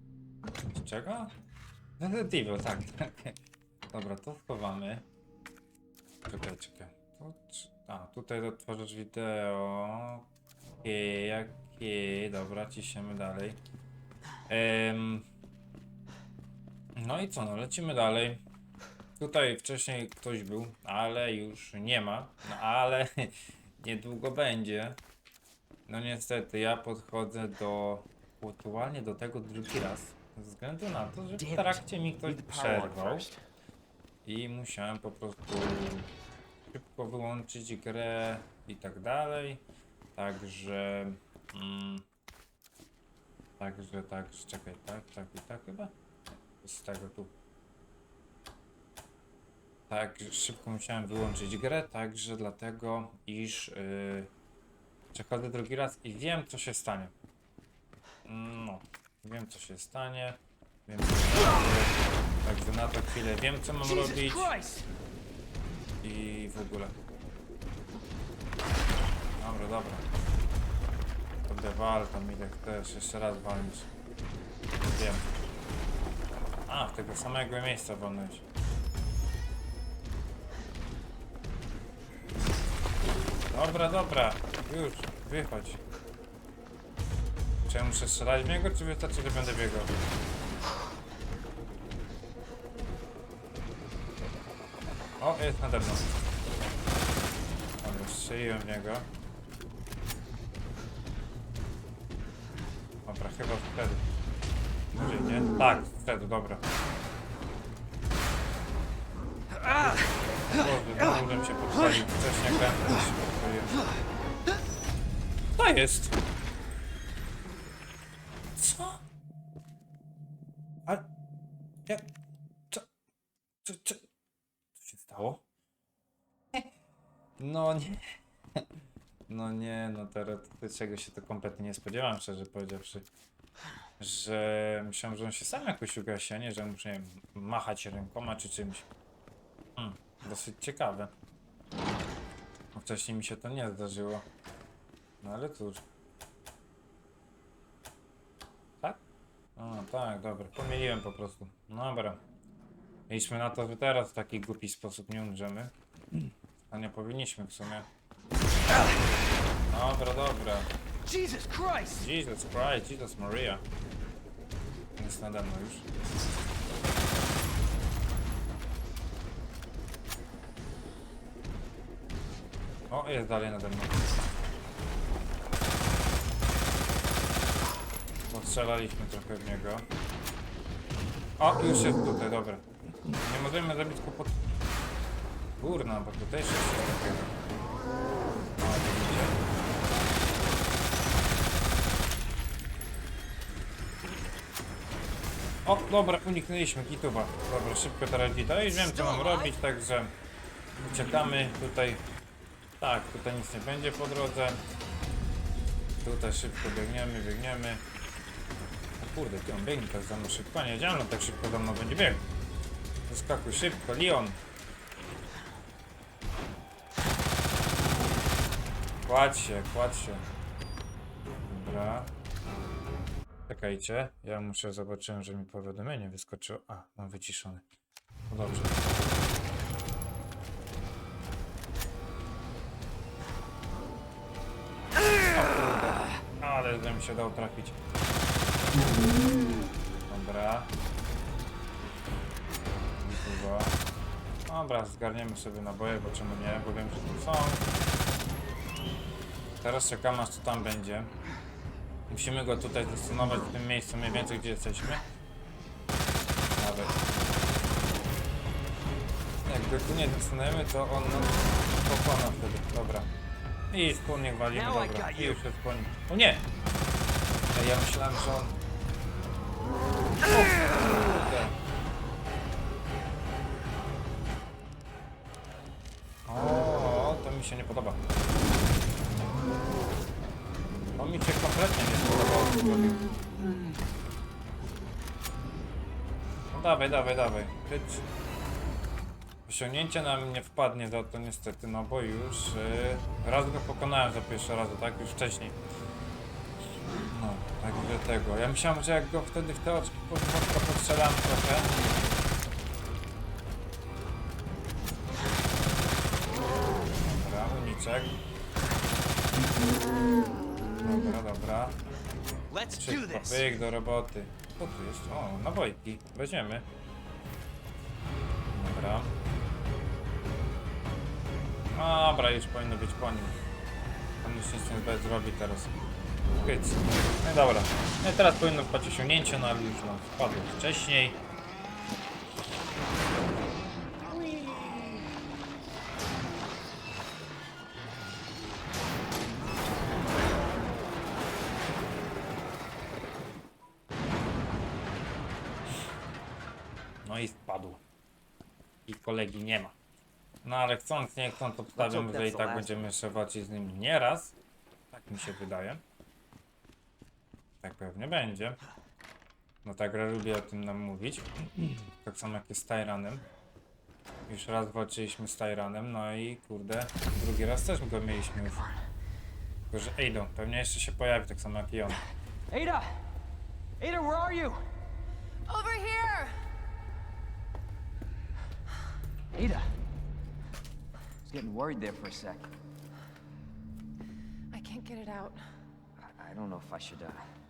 Z czego? Evil, tak, tak. Dobra, to schowamy. Czekaj, czekaj. Tu, a, tutaj otworzysz wideo. Okej, okej, dobra, ciśniemy dalej. Em, no i co, no lecimy dalej. Tutaj wcześniej ktoś był, ale już nie ma. No ale niedługo będzie. No niestety, ja podchodzę do aktualnie do tego drugi raz. Ze względu na to, że w trakcie mi ktoś przerwał i musiałem po prostu szybko wyłączyć grę i tak dalej. Także. Mm, także, tak, czekaj, tak, tak i tak chyba. Z tego tu. Tak, szybko musiałem wyłączyć grę, także dlatego, iż yy, przechodzę drugi raz i wiem, co się stanie. No, wiem, co się stanie. Wiem, co będzie. Także na to chwilę wiem, co mam robić i w ogóle. Dobra, dobra. Będę wal tam ile chcesz, jeszcze raz walnisz. Wiem. A, w tego samego miejsca walnąć. Dobra, dobra. Już, wychodź. Czy ja muszę strzelać w niego, czy wystarczy, że będę biegał? O, jest nade mną. Dobra, strzeliłem w niego. Dobra, chyba wtedy. Może nie? Tak, wtedy, dobra. Boże, mogłem się podpalić wcześniej, się podpaliłem. To jest! Co? A... Ja... Co? Co? Co? Co się stało? No nie. No nie, no teraz czego się to kompletnie nie spodziewałem, szczerze powiedziawszy. Że myślałem, że on się sam jakoś ugasi, a nie, że muszę nie machać rękoma czy czymś. Hmm, dosyć ciekawe. Wcześniej mi się to nie zdarzyło. No ale cóż. Tak? A, tak, dobra. Pomyliłem po prostu. Dobra. Mieliśmy na to, że teraz w taki głupi sposób nie umrzemy. A nie powinniśmy w sumie. Dobra, dobra. Jesus Christ! Jesus Christ, Jesus Maria. Jest nade mną już. O, jest dalej nade mną. Postrzelaliśmy trochę w niego. O, już jest tutaj, dobra. Nie możemy zrobić kłopot... Kurna, bo tutaj jeszcze jest coś takiego. O, widzicie? O, dobra, uniknęliśmy Gituba. Dobra, szybko teraz Gita. Już wiem, co mam robić, także uciekamy tutaj. Tak, tutaj nic nie będzie po drodze. Tutaj szybko biegniemy, biegniemy. O kurde, ty on biegnie tak za mną szybko. Nie wiedziałem, tak szybko za mną będzie biegł. Wyskakuj szybko, Leon. Kładź się, kładź się. Dobra. Czekajcie, ja muszę, zobaczyłem, że mi powiadomienie wyskoczyło. A, mam wyciszony. No dobrze. Ale żebym się dał trafić. Dobra. Dobra, zgarniemy sobie naboje, bo czemu nie, bo wiem, że tu są. Teraz czekamy, aż to tam będzie. Musimy go tutaj zastanowić w tym miejscu mniej więcej gdzie jesteśmy. Nawet. Jak go tu nie zastanowimy, to on pokona wtedy. Dobra. I wspólnik walimy, Now I dobra. I już jest wspólnik. O nie! Ej, Ja myślałem, że on... O kurde. O, to mi się nie podoba. To mi się kompletnie nie spodobało. co zrobił. No dawaj, dawaj, dawaj. Chyć. Osiągnięcie na mnie wpadnie za to niestety, no bo już y, raz go pokonałem za pierwszy raz, tak? Już wcześniej. No, także tego. Ja myślałem, że jak go wtedy w te oczki po prostu postrzelam trochę. Dobra, uniczek. Dobra, dobra. Szybko, pyk do roboty. Co tu jest? O, nabojki. Weźmiemy. Dobra. Dobra, już powinno być po nim. Już nic nie zbędnie zrobi teraz. Pyc. No i dobra. No i teraz powinno wpaść osiągnięcie, no ale już nam wpadło wcześniej. No i spadł. I kolegi nie ma. No ale chcąc, nie chcąc, obstawiam, że i tak będziemy jeszcze walczyć z nim nieraz. Tak mi się wydaje. Tak pewnie będzie. No ta gra lubi o tym nam mówić. Tak samo jak jest z Tyranem. Już raz walczyliśmy z Tyranem, no i kurde, drugi raz też go mieliśmy już. Tylko, że Eido, pewnie jeszcze się pojawi, tak samo jak i on. Ada! Ada, where are you? Over here! Ada! Getting worried there for a sec. I can't get it out. I, I don't know if I should, uh...